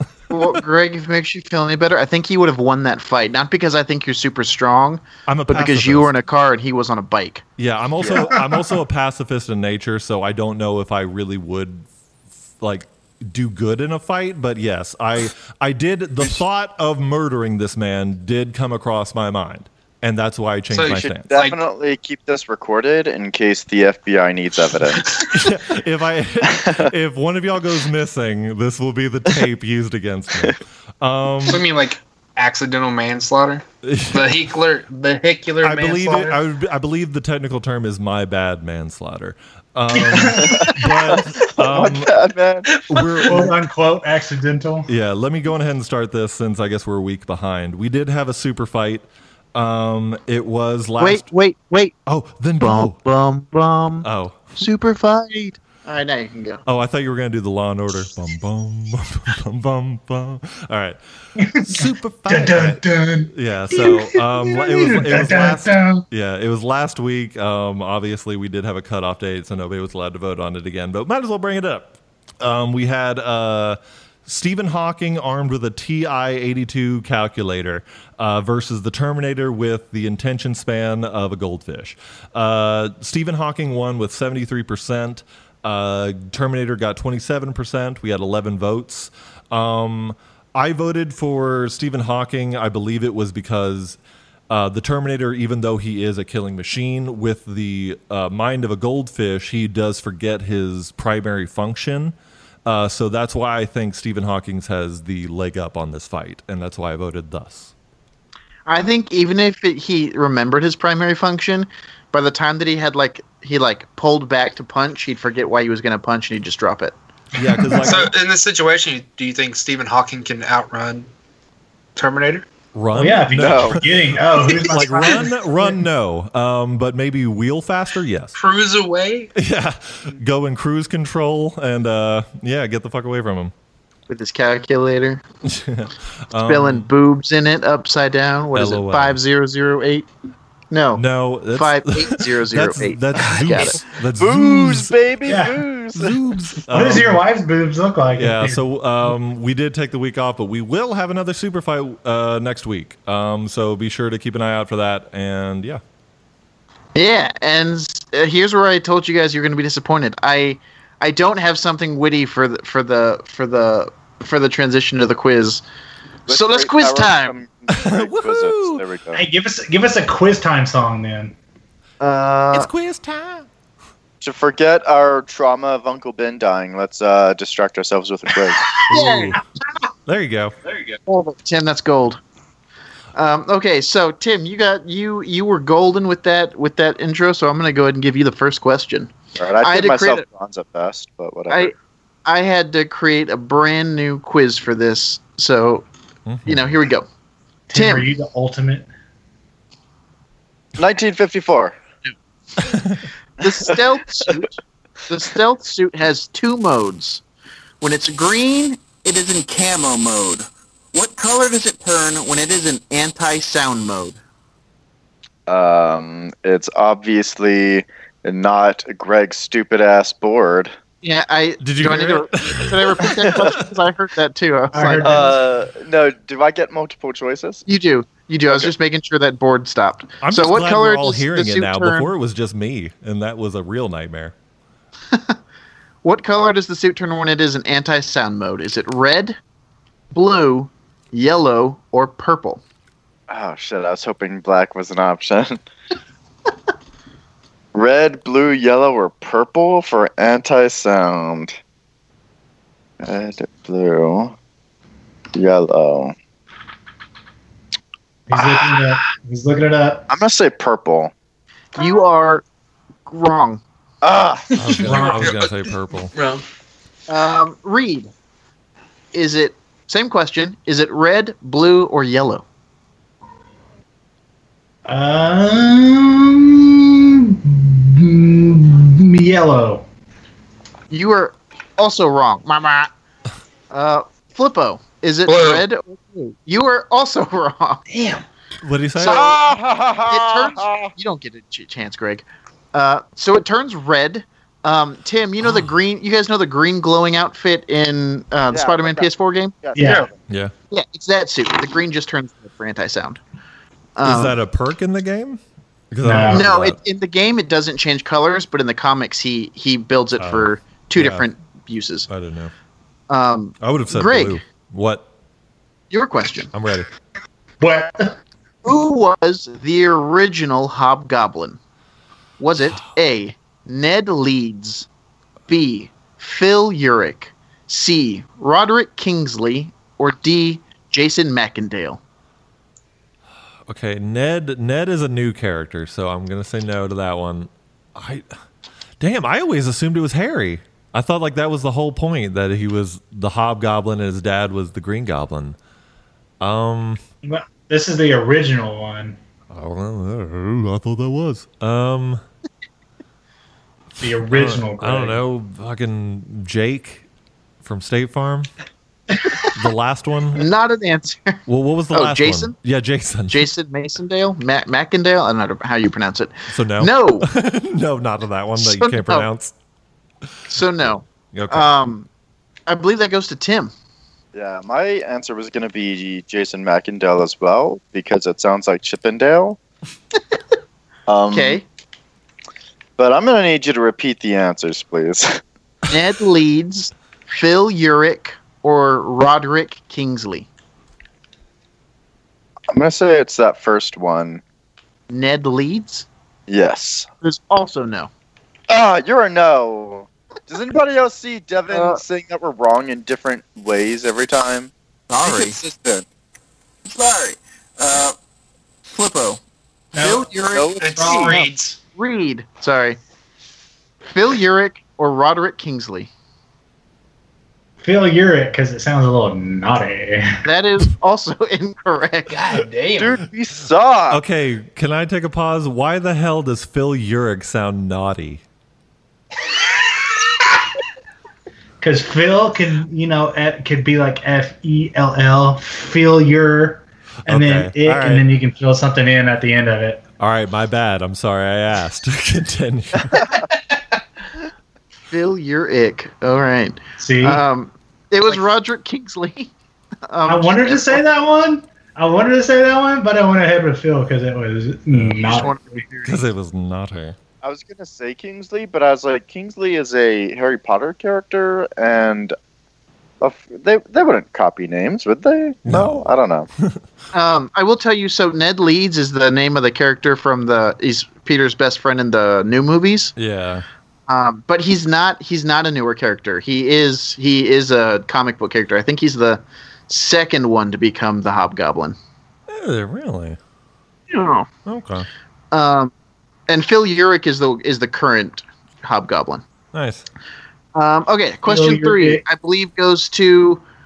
well, Greg, if it makes you feel any better, I think he would have won that fight. Not because I think you're super strong, I'm a but because you pacifist. were in a car and he was on a bike. Yeah, I'm also I'm also a pacifist in nature, so I don't know if I really would like do good in a fight, but yes, I I did the thought of murdering this man did come across my mind, and that's why I changed So you my You should stance. Like- definitely keep this recorded in case the FBI needs evidence. if I if one of y'all goes missing, this will be the tape used against me. Um So I mean, like accidental manslaughter, vehicular, vehicular I believe it, manslaughter. I, would- I believe the technical term is my bad manslaughter. Um, but um, God, man. we're quote unquote accidental. Yeah, let me go on ahead and start this since I guess we're a week behind. We did have a super fight. Um, it was last. Wait, wait, wait. Oh, then Bum, go. bum, bum. Oh, Super fight. All right, now you can go. oh, I thought you were gonna do the Law and Order. Bum bum bum bum bum. bum. All right, super Dun, fight. dun, dun. Yeah, so um, it was it Dun, was dun, last. dun. Yeah, it was last week. Um, obviously, we did have a cutoff date, so nobody was allowed to vote on it again, but might as well bring it up. Um, we had uh, Stephen Hawking armed with a TI 82 calculator uh, versus the Terminator with the intention span of a goldfish. Uh, Stephen Hawking won with 73%. Uh, Terminator got 27%. We had 11 votes. Um, I voted for Stephen Hawking. I believe it was because uh, the Terminator, even though he is a killing machine, with the uh, mind of a goldfish, he does forget his primary function. Uh, so that's why I think Stephen Hawking has the leg up on this fight, and that's why I voted thus. I think even if it, he remembered his primary function, by the time that he had like he like pulled back to punch, he'd forget why he was going to punch and he'd just drop it. Yeah, because like So in this situation, do you think Stephen Hawking can outrun Terminator? run, Oh, yeah, if you No. keep forgetting. Oh, here's my like run, run, no, um, but maybe wheel faster, yes. Cruise away? Yeah, go in cruise control, and uh, yeah, get the fuck away from him. With his calculator, Um, spelling boobs in it upside down. What is LOL. it? Five zero zero eight? No, No, that's, five eight zero zero that's eight. that's Got Zoobs. That's Booze, Zoobs. baby, Yeah. booze. Zoobs. What does Um, your wife's boobs look like? Yeah, so um, we did take the week off, but we will have another super fight uh, next week. Um, so be sure to keep an eye out for that. And yeah, Yeah, and uh, here's where I told you guys you're going to be disappointed. I I don't have something witty for the for the for the for the transition to the quiz. so let's quiz Great power time. comes great Woohoo! quizzes. There we go. Hey, give us give us a quiz time song then. Uh, quiz time. To forget our trauma of Uncle Ben dying, let's uh, distract ourselves with a quiz. There you go. There you Tim, that's gold. Um, okay, so Tim, you got you you were golden with that with that intro, so I'm going to go ahead and give you the first question. All right, I I had did to myself create bronze at best, but whatever. I I had to create a brand new quiz for this, so you know, here we go. Mm-hmm. Tim, Tim. are you the ultimate? 1954. The stealth suit. The stealth suit has two modes. When it's green, it is in camo mode. What color does it turn when it is in anti-sound mode? Um, it's obviously not Greg's stupid ass board. Yeah, I Did you do I hear need to- Did I repeat that question? 'Cause I heard that too. I was I like, heard that. Uh, no, do I get multiple choices? you do, you do. I was just making sure that board stopped. I'm so just what glad color we're all does the hearing it suit now. turn? Before it was just me, and that was a real nightmare. What color does the suit turn when it is in anti-sound mode? Is it red, blue, yellow, or purple? Oh shit, I was hoping black was an option. Red, blue, yellow, or purple for anti sound. Red, blue, yellow. He's looking it up. He's looking it up. I'm gonna say purple. You are wrong. Ah, I was gonna, I was gonna say purple. go. Well, Um, Reed, is it same question? Is it red, blue, or yellow? Um, mm, yellow. You are also wrong. Mama. Uh, Flippo, is it Blue. red or blue? You are also wrong. Damn. What do you say? So- it Uh, turns. You don't get a ch- chance, Greg. Uh, so it turns red Um, Tim, you know the green. You guys know the green glowing outfit in uh, the Yeah, Spider-Man like that. PS4 game. Yeah. Yeah. Yeah. Yeah, it's that suit. The green just turns red for anti-sound. Is Um, that a perk in the game? Because No. remember no, that. it, in the game it doesn't change colors, but in the comics he he builds it for two Oh, yeah. different uses. I don't know. Um, I would have said Greg. blue. What? your question: I'm ready. What? Who was the original Hobgoblin? Was it A. Ned Leeds, B. Phil Urich, C. Roderick Kingsley, or D. Jason McIndale? Okay, Ned. Ned is a new character, so I'm gonna say no to that one. I, damn, I always assumed it was Harry. I thought like that was the whole point that he was the Hobgoblin and his dad was the Green Goblin. Um, This is the original one. I don't know. I thought that was. Um, The original. I don't Greg. know. Fucking Jake from State Farm. the last one. Not an answer. Well, what was the Oh, last Jason? one? Yeah, Jason. Jason Masondale, Ma- McIndale. I don't know how you pronounce it. so no, No, no, not to that one that So you can't no. pronounce. so no. Okay. Um, I believe that goes to Tim. Yeah, my answer was going to be Jason McIndale as well because it sounds like Chippendale. um, Okay, But I'm going to need you to repeat the answers, please. Ned Leeds, Phil Urich, or Roderick Kingsley. I'm going to say it's that first one. Ned Leeds. Yes. There's also no. Ah, you're a no. Does anybody else see Devin Uh, saying that we're wrong in different ways every time? Sorry. Consistent. Sorry. Uh, Flippo. No. Phil Urich, No, It's wrong. Reed's. Reed. Sorry, Phil Urich or Roderick Kingsley. Phil Urich, because it sounds a little naughty. That is also incorrect. God damn. Dude, we saw. Okay, can I take a pause? Why the hell does Phil Urich sound naughty? Because Phil can, you know, eh, could be like F E L L, feel your, and then Okay, it, alright. and then you can fill something in at the end of it. All right, my bad. I'm sorry I asked. Continue. Phil Urich. All right. See, Um, it was Roderick Kingsley. Um, I wanted to say that one. I wanted to say that one, but I went ahead with Phil because it was just not. wanted to be here. Because it was naughty. I was gonna say Kingsley, but I was like, Kingsley is a Harry Potter character, and a f- they they wouldn't copy names, would they? No. I don't know. Um, I will tell you. So Ned Leeds is the name of the character from the. He's Peter's best friend in the new movies. Yeah. Um, but he's not. He's not a newer character. He is. He is a comic book character. I think he's the second one to become the Hobgoblin. Eh, really? Yeah. Okay. Um, and Phil Urich is the is the current Hobgoblin. Nice. Um, okay, question Urich. three, I believe, goes to